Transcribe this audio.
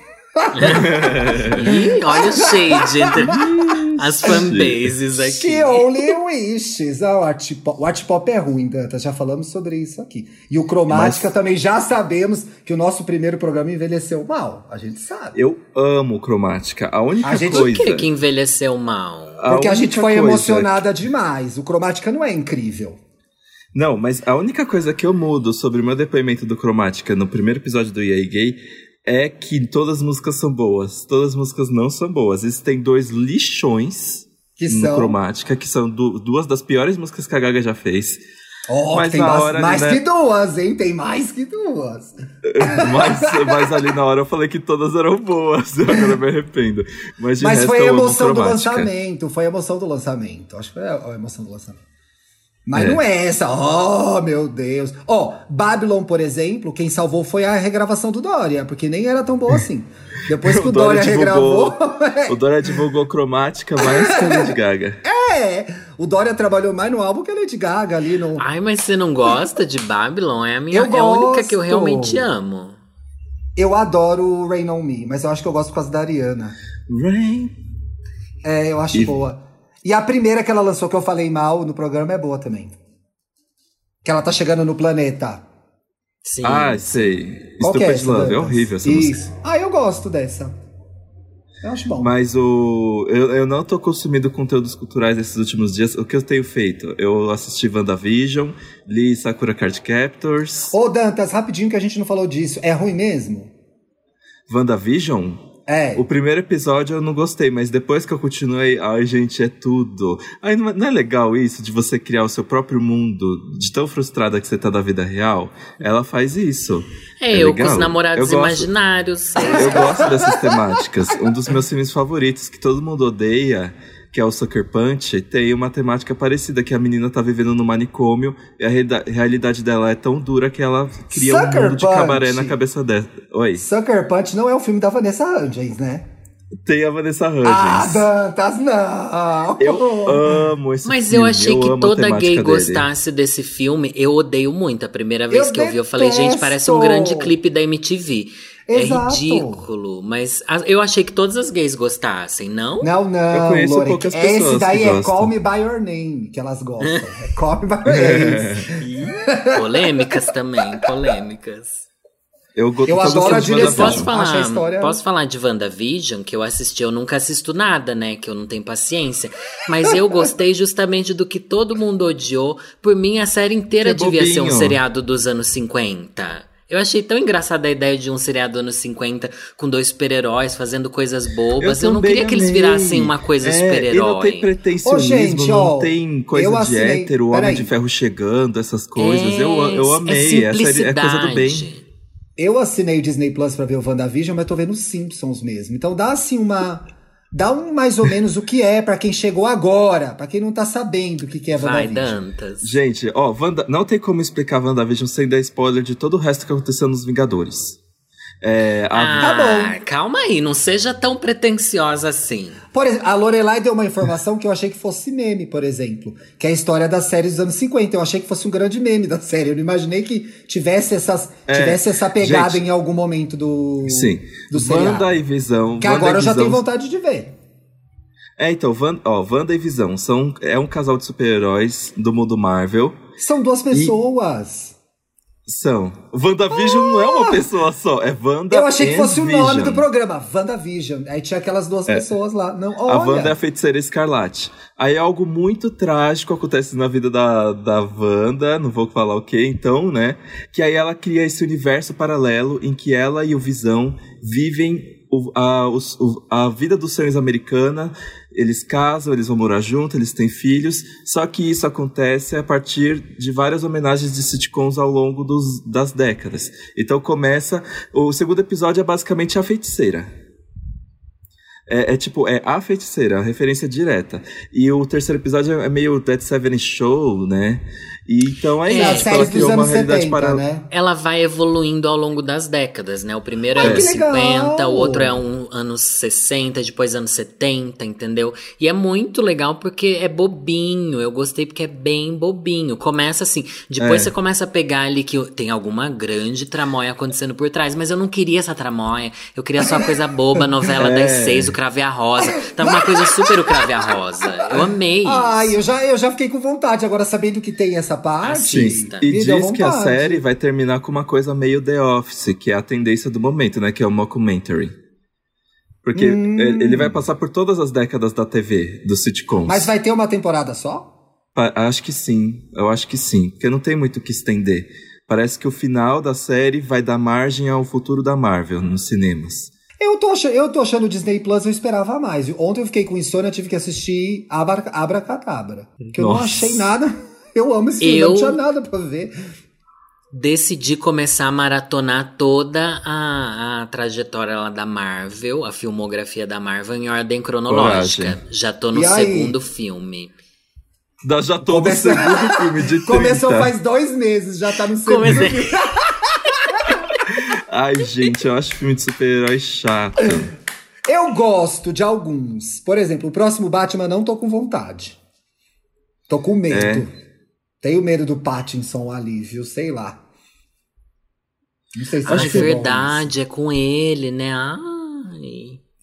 Ih, olha o shade as fanbases aqui. She only wishes. Ah, o, art pop, o art pop é ruim, Danta. Já falamos sobre isso aqui. E o Cromática Mas... também já sabemos que o nosso primeiro programa envelheceu mal. A gente sabe. Eu amo Cromática. A única a gente... coisa. Por que, que envelheceu mal? Porque a, a gente foi emocionada demais. O Cromática não é incrível. Não, mas a única coisa que eu mudo sobre o meu depoimento do Cromática no primeiro episódio do EA Gay é que todas as músicas são boas. Todas as músicas não são boas. Existem dois lixões que no são... Cromática, que são du duas das piores músicas que a Gaga já fez. Oh, mas tem mais, hora, mais né? que duas, hein? Tem mais que duas. mas, mas ali na hora eu falei que todas eram boas. Agora eu me arrependo. Mas, mas foi a emoção do lançamento. Foi a emoção do lançamento. Acho que foi a emoção do lançamento. Mas é. não é essa, oh meu Deus. Ó, oh, Babylon, por exemplo, quem salvou foi a regravação do Dória, porque nem era tão boa assim. Depois que o, o Dória, Dória divulgou, regravou. o Dória divulgou cromática mais que a Lady Gaga. É! O Dória trabalhou mais no álbum que a Lady Gaga ali no. Ai, mas você não gosta de Babylon? É a minha eu é a única que eu realmente amo. Eu adoro Rain on Me, mas eu acho que eu gosto por causa da Ariana. Rain. É, eu acho e... boa. E a primeira que ela lançou, que eu falei mal no programa, é boa também. Que ela tá chegando no planeta. Sim. Ah, sei. Qual Stupid é essa, Love, é horrível essa Isso. música. Ah, eu gosto dessa. Eu acho bom. Mas o. Eu, eu não tô consumindo conteúdos culturais esses últimos dias. O que eu tenho feito? Eu assisti WandaVision, li Sakura Card Captors. Ô, Dantas, rapidinho que a gente não falou disso. É ruim mesmo? WandaVision? É. O primeiro episódio eu não gostei, mas depois que eu continuei, ai, gente, é tudo. Ai, não, é legal isso de você criar o seu próprio mundo, de tão frustrada que você tá da vida real? Ela faz isso. É, é eu legal. com os namorados eu imaginários. Eu gosto dessas temáticas. Um dos meus filmes favoritos, que todo mundo odeia, que é o Sucker Punch, tem uma temática parecida, que a menina tá vivendo no manicômio e a realidade dela é tão dura que ela cria Sucker um mundo Punch. de cabaré na cabeça dela. Oi. Sucker Punch não é o filme da Vanessa Hudgens, né? Tem a Vanessa Hudgens. Ah, Dantas, não! Eu amo esse Mas filme. eu achei eu que toda gay dele. gostasse desse filme. Eu odeio muito. A primeira vez eu que eu vi, eu falei, gente, parece um grande clipe da MTV. É Exato. É ridículo, mas eu achei que todas as gays gostassem, não? Não, não. Eu conheço Lore, poucas pessoas Esse daí é Call Me By Your Name, que elas gostam. é Call Me By Your Name. polêmicas também, polêmicas. Eu, eu adoro a direção. Posso falar, história... posso falar de WandaVision, que eu assisti, eu nunca assisto nada, né? Que eu não tenho paciência. Mas eu gostei justamente do que todo mundo odiou. Por mim, a série inteira que devia bobinho. ser um seriado dos anos 50. Eu achei tão engraçada a ideia de um seriado anos 50 com dois super-heróis fazendo coisas bobas. Eu, eu não queria amei. que eles virassem uma coisa é, super-herói. não tem pretensionismo, gente, não ó, tem coisa assinei, de hétero, Homem de Ferro chegando, essas coisas. É, eu, eu amei. É, Essa é coisa do bem. Eu assinei o Disney Plus pra ver o WandaVision, mas tô vendo os Simpsons mesmo. Então dá assim uma Dá um mais ou menos o que é para quem chegou agora, para quem não tá sabendo o que, que é WandaVision. Vai, Dantas. Gente, ó, Wanda, não tem como explicar WandaVision sem dar spoiler de todo o resto que aconteceu nos Vingadores. É, a... Ah, tá bom. Calma aí, não seja tão pretensiosa assim. Por exemplo, a Lorelai deu uma informação que eu achei que fosse meme, por exemplo. Que é a história da série dos anos 50. Eu achei que fosse um grande meme da série. Eu não imaginei que tivesse, essas, é, tivesse essa pegada gente, em algum momento do. Sim. Do Wanda e Visão. Que Wanda agora eu já tenho vontade de ver. É, então, Van, ó, Wanda e Visão são, é um casal de super-heróis do mundo Marvel. São duas pessoas. São. WandaVision ah! não é uma ah! pessoa só, é Wanda Eu achei que fosse Vision. o nome do programa, WandaVision. Aí tinha aquelas duas é. pessoas lá. Não, olha. A Wanda é a feiticeira escarlate. Aí algo muito trágico acontece na vida da, da Wanda, não vou falar o que então, né? Que aí ela cria esse universo paralelo em que ela e o Visão vivem o, a, o, a vida dos sonhos americana eles casam, eles vão morar juntos, eles têm filhos, só que isso acontece a partir de várias homenagens de sitcoms ao longo dos, das décadas. Então começa. O segundo episódio é basicamente a feiticeira. É, é, tipo, é a feiticeira, a referência direta. E o terceiro episódio é meio Dead Seven Show, né? E então é, é isso. Ela criou uma realidade 70, para... né? Ela vai evoluindo ao longo das décadas, né? O primeiro é anos 50, o outro é um anos 60, depois anos 70, entendeu? E é muito legal porque é bobinho. Eu gostei porque é bem bobinho. Começa assim, depois é. você começa a pegar ali que tem alguma grande tramóia acontecendo por trás, mas eu não queria essa tramóia. Eu queria só coisa boba, novela é. das seis, o Crave a Rosa. Tava uma coisa super o Crave a Rosa. Eu amei. Ai, eu já, eu já fiquei com vontade. Agora, sabendo que tem essa parte. E diz que a série vai terminar com uma coisa meio The Office, que é a tendência do momento, né? Que é o mockumentary. Porque hum. ele vai passar por todas as décadas da TV, dos sitcoms. Mas vai ter uma temporada só? Acho que sim, eu acho que sim. Porque não tem muito o que estender. Parece que o final da série vai dar margem ao futuro da Marvel nos cinemas. Eu tô, achando, eu tô achando o Disney Plus, eu esperava mais. Ontem eu fiquei com insônia, tive que assistir Abra, Abracadabra. Que eu Nossa. não achei nada. Eu amo esse filme, eu... não tinha nada pra ver decidi começar a maratonar toda a, a trajetória lá da Marvel, a filmografia da Marvel em ordem cronológica. Coragem. Já tô no segundo filme. Da, já tô no segundo filme de 30. Começou faz dois meses, já tá no segundo Comecei. filme. Ai, gente, eu acho filme de super-herói chato. Eu gosto de alguns. Por exemplo, o próximo Batman não tô com vontade. Tô com medo. É. Tenho medo do Pattinson ali, viu? Sei lá. Não sei se é verdade, é com ele, né? Ai.